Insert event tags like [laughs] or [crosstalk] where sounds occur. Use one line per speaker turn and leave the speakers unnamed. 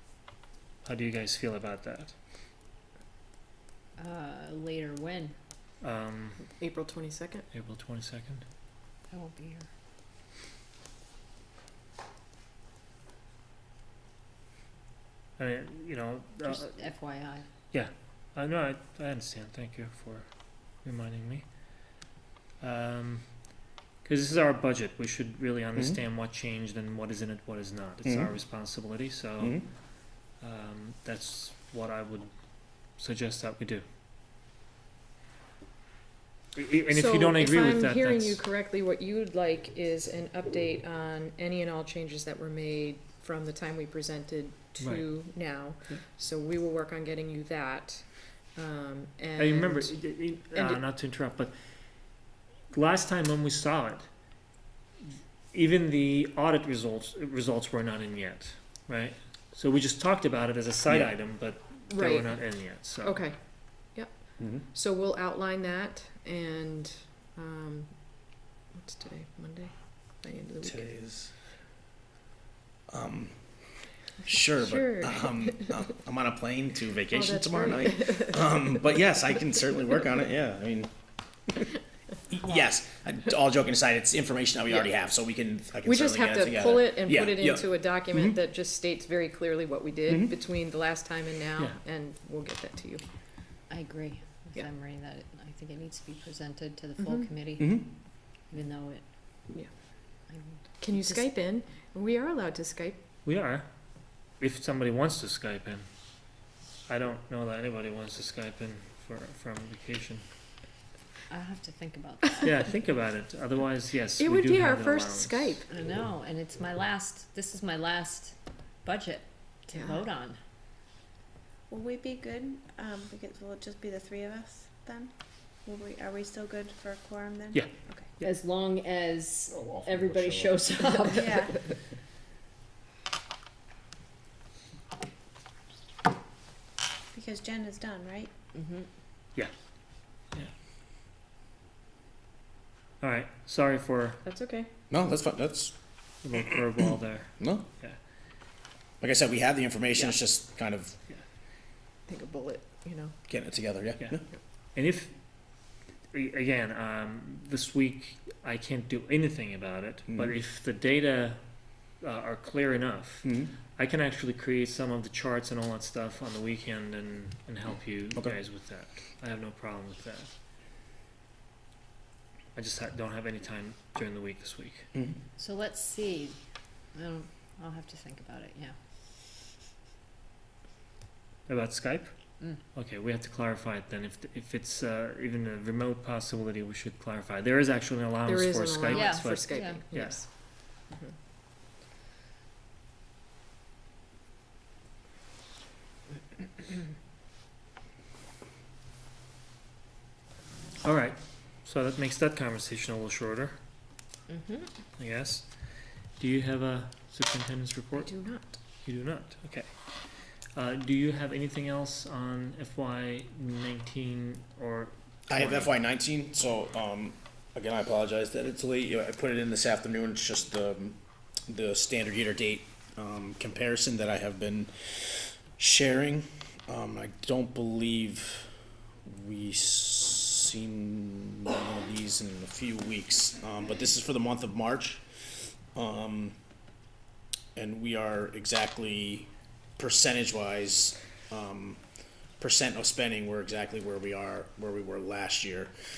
How do you guys feel about that?
Uh, later when?
Um,
April twenty-second?
April twenty-second?
I won't be here.
I mean, you know, uh,
Just FYI.
I know, I, I understand, thank you for reminding me. Um 'cause cause this is our budget, we should really understand what changed and what is in it, what is not, it's our
Mhm.
responsibility, so.
Mm-hmm.
Mhm.
Um, that's what I would suggest that we do. I- I- And if you don't agree with that,
So if I'm hearing you
that's,
correctly, what you'd like is an update on any and all changes that were made from the time we presented to now.
Yeah.
So we will work on getting you that, um, and.
I remember, it- it-
and
uh,
it-
not to interrupt, but last time when we saw it, even the audit results, results were not in yet, right? So we just talked about it as a side
Yeah.
item, but they were
Right,
not in yet, so.
okay,
Mhm.
so we'll outline that and, um, what's today, Monday? By the end of the weekend.
Today's. Um, sure,
Sure. Oh,
but [laughs] um, uh, I'm on a plane to vacation
that's
tomorrow
right. [laughs]
night. Um, but yes, I can certainly work on it. Yeah, I mean, yes. I- All joking aside, it's information that we already have, so we can. I can
We just
certainly
have
get it
to
together.
pull it and
Yeah,
put it
yeah. Mm-hmm.
into a document that just states very clearly what we did between the last time and now,
Yeah.
and we'll get that to you.
I agree with
Yeah.
Emery that it- I think it needs to be presented to the full
Mhm.
committee,
Mhm.
even though it.
Yeah.
I'm-
Can you
Just-
Skype in? We are allowed to Skype.
We are, if somebody wants to Skype in. I don't know that anybody wants to Skype in for, from vacation.
I'll have to think about that.
Yeah, think about it. Otherwise, yes,
It
we
would
do
be
have
our
an
first
allowance.
Skype.
I know, and it's my last, this is my last budget to
Yeah.
vote on.
Will we be good? Um, because will it just be the three of us then? Will we, are we still good for a quorum then?
Yeah.
Okay.
As long as
Oh,
everybody shows
[laughs]
up.
Yeah,
[laughs]
because Jen is done, right?
Mhm.
All right. Sorry for
That's okay.
No, that's fine. That's
the little curveball there.
no.
Yeah.
Like I said, we have the information.
Yeah.
It's just kind of
Take a bullet, you know.
getting it together. Yeah.
Yeah.
No.
And if, a- again, um, this week I can't do anything about it, but
Mhm.
if the data uh, are clear enough,
Mhm.
I can actually create some of the charts and all that stuff on the weekend and, and help you
Okay.
guys with that. I have no problem with that. I just ha- don't have any time during the week this week.
Mhm.
So let's see. I don't, I'll have to think about it, yeah.
About Skype?
Mm.
Okay, we have to clarify it then. If, if it's uh, even a remote possibility, we should clarify. There is actually an allowance
There is
for
an
Skype.
allowance
Yeah.
for
but-
Skyping,
Yeah.
yes. Mhm.
All right, so that makes that conversation a little shorter,
Mm-hmm.
I guess. Do you have a superintendent's
I
report?
do not.
You do not, okay. Uh, do you have anything else on FY nineteen or,
I have
Twenty.
FY nineteen, so, um, again, I apologize that it's late, You know, I put it in this afternoon, it's just the, um, the standard year to date, um, comparison that I have been sharing. Um, I don't believe we s- seen one of these in a few weeks, um, but this is for the month of March. Um, and we are exactly percentage-wise, um, percent of spending we're exactly where we are where we were last year